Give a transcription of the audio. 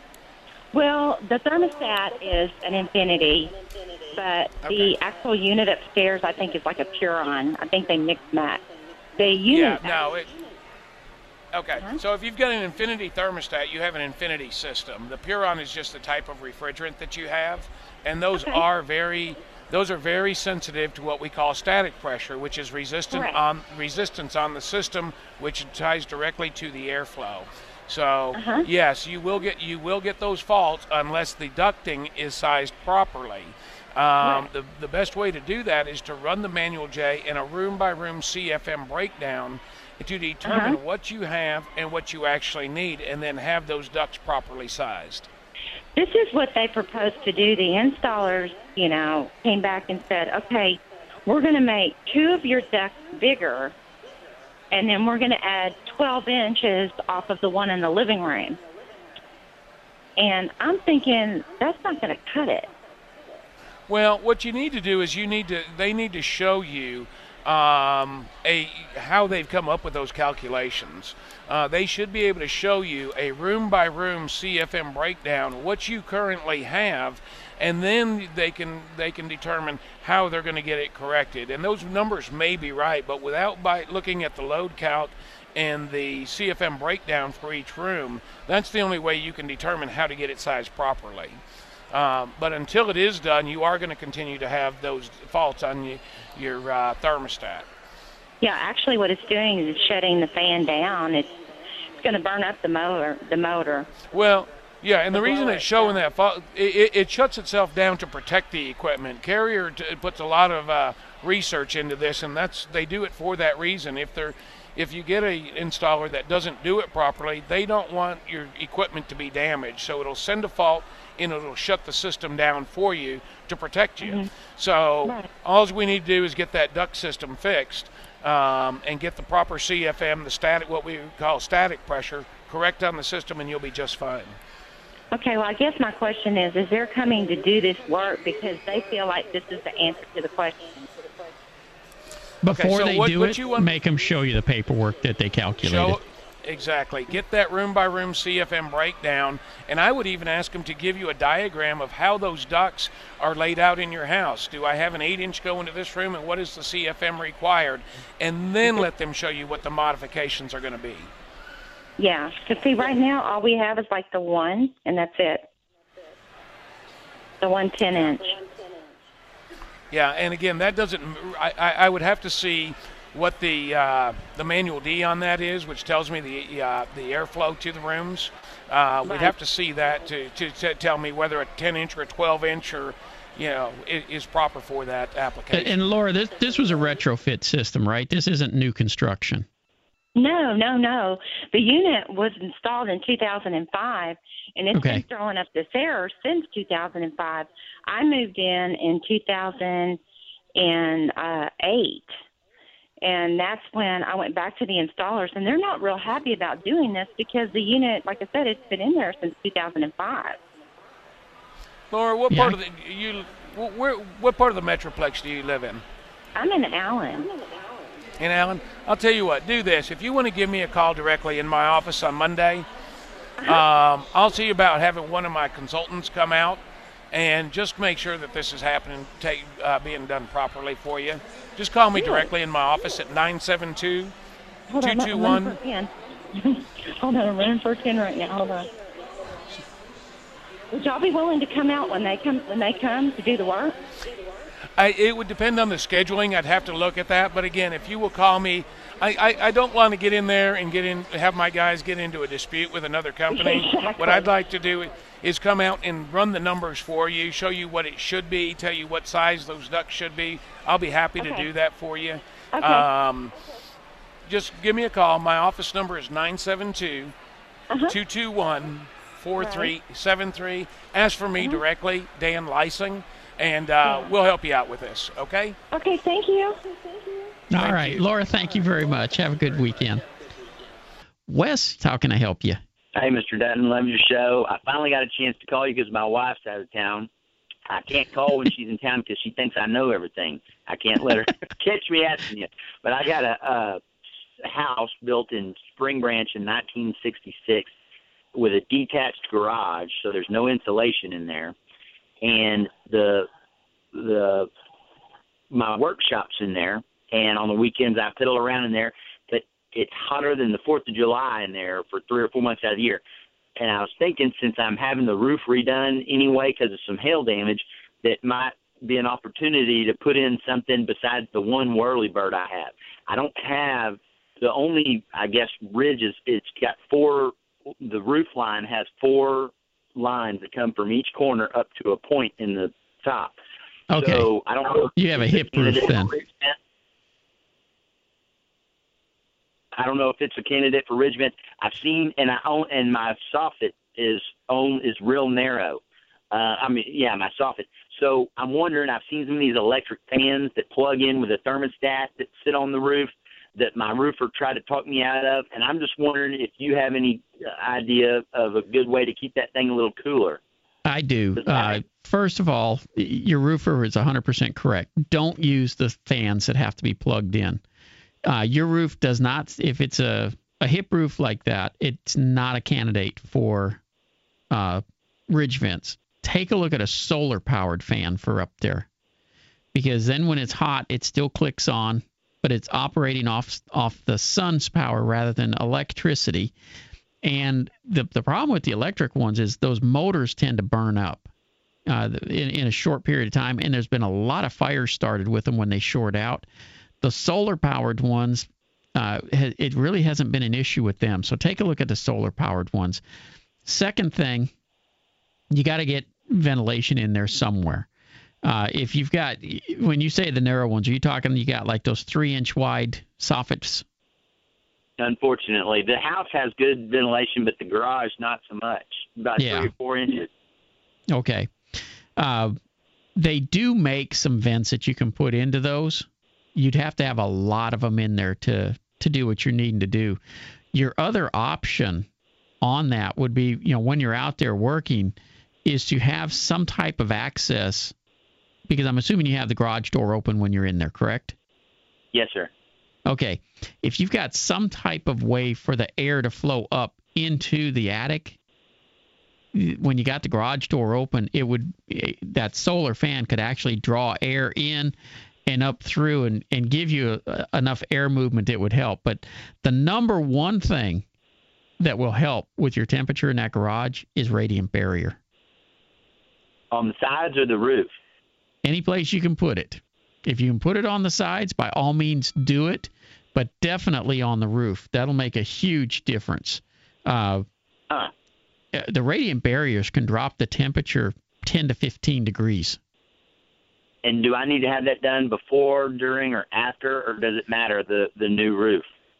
Well, the thermostat is an Infinity, but the actual unit upstairs, I think, is like a Puron. I think they mix match. The Yeah. No. It, okay. So if you've got an Infinity thermostat, you have an Infinity system. The Puron is just the type of refrigerant that you have, and those Okay. are very those are very sensitive to what we call static pressure, which is resistant Correct. on resistance on the system, which ties directly to the airflow. So Uh-huh. yes, you will get you will get those faults unless the ducting is sized properly. Um, the, the best way to do that is to run the manual J in a room by room CFM breakdown to determine Uh-huh. what you have and what you actually need, and then have those ducts properly sized. This is what they proposed to do. The installers, you know, came back and said, okay, we're going to make two of your ducts bigger, and then we're going to add 12 inches off of the one in the living room. And I'm thinking that's not going to cut it. Well, what you need to do is you need to they need to show you um, a how they've come up with those calculations. Uh, they should be able to show you a room by room CFM breakdown, what you currently have, and then they can they can determine how they're going to get it corrected. And those numbers may be right, but without by looking at the load count and the CFM breakdown for each room, that's the only way you can determine how to get it sized properly. Um, but until it is done, you are going to continue to have those faults on y- your uh, thermostat. Yeah, actually, what it's doing is it's shutting the fan down. It's it's going to burn up the motor. The motor. Well, yeah, and the, The reason it's showing that fault, it, it, it shuts itself down to protect the equipment. Carrier t- puts a lot of uh, research into this, and that's they do it for that reason. If they're if you get a installer that doesn't do it properly, they don't want your equipment to be damaged, so it'll send a fault and it'll shut the system down for you to protect you. So Right. all we need to do is get that duct system fixed um, and get the proper CFM, the static, what we call static pressure, correct on the system, and you'll be just fine. Okay, well, I guess my question is: Is they're coming to do this work because they feel like this is the answer to the question? Before so they what- do what it, you want- make them show you the paperwork that they calculated. Show exactly. Get that room by room CFM breakdown, and I would even ask them to give you a diagram of how those ducts are laid out in your house. Do I have an eight inch go into this room, and what is the CFM required? And then let them show you what the modifications are going to be. Yeah, because see, right now all we have is like the one, and that's it. The one ten inch. Yeah, and again, that doesn't. I, I, I would have to see what the uh, the manual D on that is, which tells me the uh, the airflow to the rooms. Uh, We'd have to see that to, to, to tell me whether a 10 inch or a 12 inch or you know i- is proper for that application. And Laura, this this was a retrofit system, right? This isn't new construction. No, no, no. The unit was installed in 2005, and it's Okay. been throwing up this error since 2005. I moved in in 2008, and that's when I went back to the installers, and they're not real happy about doing this because the unit, like I said, it's been in there since 2005. Laura, what Yeah. part of the you where what part of the metroplex do you live in? I'm in Allen. And Allen, I'll tell you what, do this. If you want to give me a call directly in my office on Monday, um, I'll see about having one of my consultants come out and just make sure that this is happening, take, uh, being done properly for you. Just call me directly in my office at 972 Hold on, I'm running 221. for a pen. Hold on, I'm running for a pen right now. Hold on. Would y'all be willing to come out when they come when they come to do the work? I, it would depend on the scheduling. I'd have to look at that. But again, if you will call me, I, I, I don't want to get in there and get in, have my guys get into a dispute with another company. Exactly. What I'd like to do is come out and run the numbers for you, show you what it should be, tell you what size those ducks should be. I'll be happy to do that for you. Okay. Um, just give me a call. My office number is 972 Uh-huh. 221 4373. Ask for Uh-huh. me directly, Dan Lysing, and uh, we'll help you out with this, okay? Okay, thank you. All right, Laura, thank you very much. Have a good weekend. Wes, how can I help you? Hey, Mr. Dutton, love your show. I finally got a chance to call you because my wife's out of town. I can't call when she's in town because she thinks I know everything. I can't let her catch me asking you. But I got a, a house built in Spring Branch in 1966 with a detached garage, so there's no insulation in there, and the the my workshop's in there, and on the weekends I fiddle around in there. It's hotter than the Fourth of July in there for three or four months out of the year. And I was thinking, since I'm having the roof redone anyway because of some hail damage, that might be an opportunity to put in something besides the one whirly bird I have. I don't have the only, I guess, ridge is it's got four. The roof line has four lines that come from each corner up to a point in the top. Okay. So I don't know. You have a hip roof then. for ridge vent. I don't know if it's a candidate for vent. I've seen and I own and my soffit is own is real narrow. Uh, I mean, yeah, my soffit. So I'm wondering. I've seen some of these electric fans that plug in with a thermostat that sit on the roof that my roofer tried to talk me out of, and I'm just wondering if you have any idea of a good way to keep that thing a little cooler. I do. Uh, first of all, your roofer is 100% correct. Don't use the fans that have to be plugged in. Uh, your roof does not, if it's a, a hip roof like that, it's not a candidate for uh, ridge vents. Take a look at a solar powered fan for up there because then when it's hot, it still clicks on, but it's operating off off the sun's power rather than electricity. And the the problem with the electric ones is those motors tend to burn up uh, in, in a short period of time, and there's been a lot of fires started with them when they short out. The solar powered ones, uh, it really hasn't been an issue with them. So take a look at the solar powered ones. Second thing, you got to get ventilation in there somewhere. Uh, if you've got, when you say the narrow ones, are you talking you got like those three inch wide soffits? Unfortunately, the house has good ventilation, but the garage not so much. About Yeah. three or four inches. Okay. Uh, they do make some vents that you can put into those. You'd have to have a lot of them in there to to do what you're needing to do. Your other option on that would be, you know, when you're out there working, is to have some type of access because I'm assuming you have the garage door open when you're in there, correct? Yes, sir. Okay. If you've got some type of way for the air to flow up into the attic, when you got the garage door open, it would eh, that solar fan could actually draw air in and up through and, and give you uh enough air movement it would help. But the number one thing that will help with your temperature in that garage is radiant barrier. On the sides or the roof? Any place you can put it. If you can put it on the sides, by all means do it, but definitely on the roof. That'll make a huge difference. Uh, Huh. uh, the radiant barriers can drop the temperature 10 to 15 degrees. And do I need to have that done before, during, or after, or does it matter the the new roof?